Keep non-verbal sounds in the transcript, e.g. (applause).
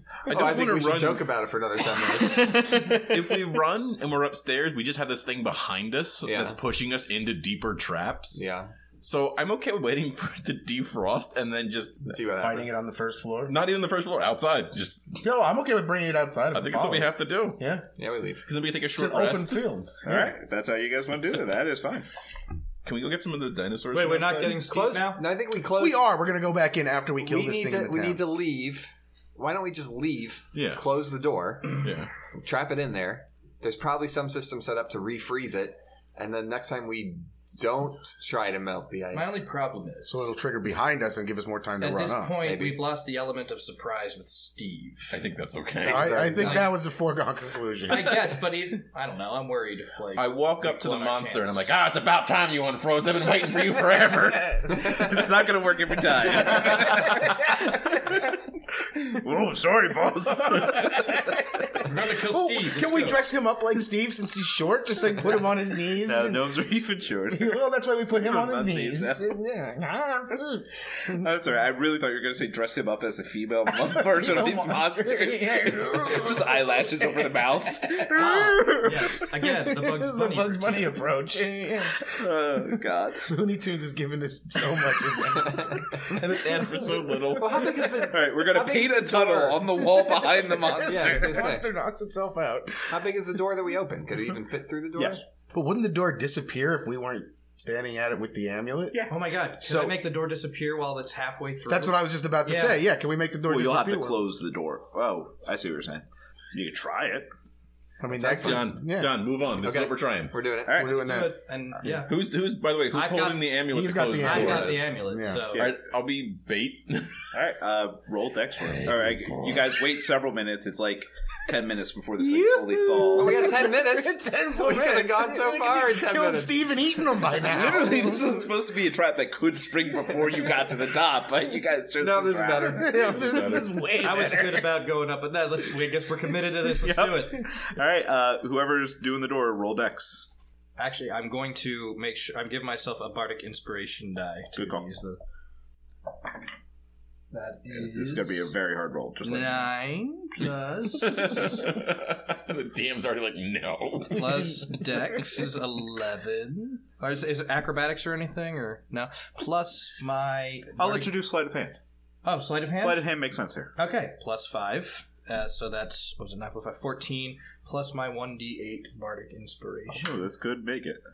I don't Oh, I want think to we should run. joke about it for another ten (laughs) minutes. if we run and we're upstairs, we just have this thing behind us Yeah. that's pushing us into deeper traps. Yeah. So I'm okay with waiting (laughs) for it to defrost and then just See what happens. Finding it on the first floor. not even the first floor outside. Just No, I'm okay with bringing it outside. I think that's what we have to do. Yeah, Yeah, we leave. Because then we take a it's short an open rest. field. All right, if that's how you guys want to do it, that is fine. Can we go get some of those dinosaurs? Wait, from we're not outside? getting close Close. now? No, I think we close. We are. We're gonna go back in after we kill We this need thing. to. in the We town. need to leave. Why don't we just leave? Yeah. Close the door. Yeah. trap it in there. There's probably some system set up to refreeze it, and then next time we don't try to melt the ice. My only problem is So it'll trigger behind us and give us more time to at run this up. point maybe. we've lost the element of surprise with Steve. I think that's okay. I, I, I think Sorry. that was a foregone (laughs) conclusion. I guess, but it, I don't know. I'm worried if like walk up to the Blown our monster and I'm chance. like, ah, it's about time you unfroze. I've been waiting for (laughs) you forever. It's not going to work every (laughs) time. oh, sorry, boss. we're gonna kill Oh, Steve. can we dress him up like Steve since he's short? Just like put him on his knees. no, (laughs) and- gnomes are even short. (laughs) Well, that's why we put him on his on knees. these, yeah. And, yeah, (laughs) I'm Steve. I'm sorry. I really thought you were going to say dress him up as (laughs) a female mon- version of these monsters. (laughs) (laughs) Just eyelashes over the mouth. (laughs) Yes, again, (laughs) the (laughs) Bugs The Bunny. Bugs Bunny (laughs) approach. Yeah, yeah. oh God! (laughs) Looney Tunes is giving us so much. and it's asked for so little. Well, how big is the? (laughs) All right, we're gonna How big is paint a the tunnel door? on the wall behind the monster. Yeah, I was gonna say. Monster knocks itself out. How big is the door that we open? Could it even fit through the door? Yes. But wouldn't the door disappear if we weren't standing at it with the amulet? Oh my god! Should So- I make the door disappear while it's halfway through? That's what I was just about to Yeah. say. Yeah, can we make the door Well, you'll have disappear? to close the door. Oh, I see what you're saying. You could try it. I mean, Sounds that's fun. Done. Yeah. Done. Move on. This Okay. is what we're trying. We're doing it. All right. We're doing do that. it, and yeah, Who's who's? By the way, who's I've got- holding the amulet he's to got close the the, I've door? amulet. got the amulet. Yeah. So All right, I'll be (laughs) bait. All right. Uh, roll dex for it. All right. You guys wait several minutes. It's like ten minutes before this thing fully Well, we falls. got (laughs) ten minutes. Ten We could have gone so far in ten Killing minutes. Steve and eating him (laughs) by now. Literally, this was supposed to be a trap that could spring before you got to the top, but you guys just No, this is trapped. better. (laughs) Yeah, (laughs) this is way I was better. good about going up, but no, let's. I guess we're committed to this. Let's do it. All right, uh, whoever's doing the door, roll dex. Actually, I'm going to make sure I'm giving myself a bardic inspiration die to Good call. use the. That This is, is going to be a very hard roll. Just like nine (laughs) (laughs) plus the DM's already like, no. plus dex is eleven. Or is, is it acrobatics or anything or no? Plus my I'll let you do sleight of hand. oh sleight of hand. Sleight of hand makes sense here. Okay, plus five. Uh, so that's what was it? Nine plus five, 14, Plus my one d eight bardic inspiration Oh, this could make it.